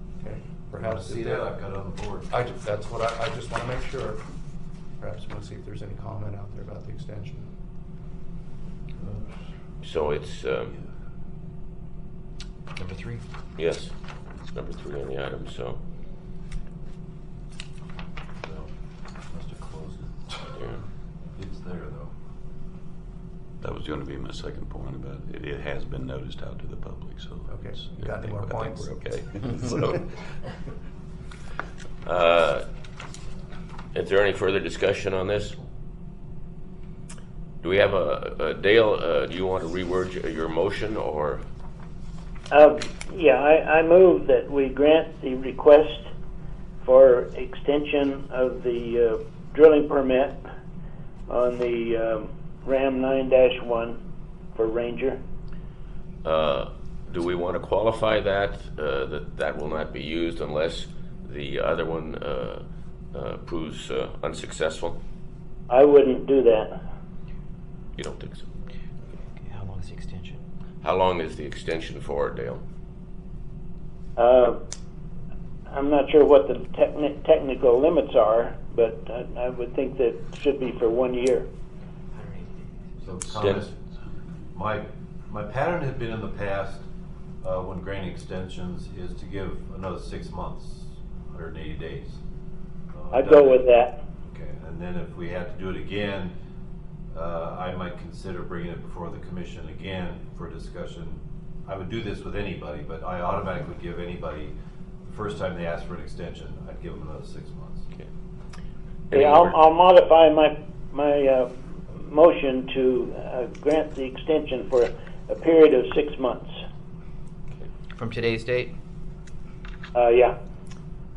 Okay, perhaps. See that, I've got it on the board. I, ju- that's what I, I just want to make sure. Perhaps we'll see if there's any comment out there about the extension. So it's, Oh, um, Number three. yes, it's number three on the item, so, No, Must have closed it. yeah. It's there though. That was going to be my second point about it. It has been noticed out to the public, so. Okay. it's- You got any I think- more points? I think we're okay. So, Uh, Is there any further discussion on this? Do we have a, a- Dale, uh, do you want to reword your- your motion, or, Uh, Yeah, I, I move that we grant the request for extension of the uh, drilling permit on the um, Ram 9-1 for Ranger. uh, do we want to qualify that, uh, that that will not be used unless the other one uh, uh, proves uh, unsuccessful? I wouldn't do that. You don't think so? How long is the extension? How long is the extension for, Dale? Uh, I'm not sure what the techni- technical limits are, but I, I would think that should be for one year. So Dennis? comments, my, my pattern had been in the past, uh, when granting extensions, is to give another six months, hundred and eighty days. Uh, I'd go with that. Okay, and then if we had to do it again, uh, I might consider bringing it before the commission again for discussion. I would do this with anybody, but I automatically would give anybody, the first time they ask for an extension, I'd give them another six months. Okay. Okay, Any I'll, other- I'll modify my, my, uh, motion to, uh, grant the extension for a period of six months. From today's date? Uh, yeah.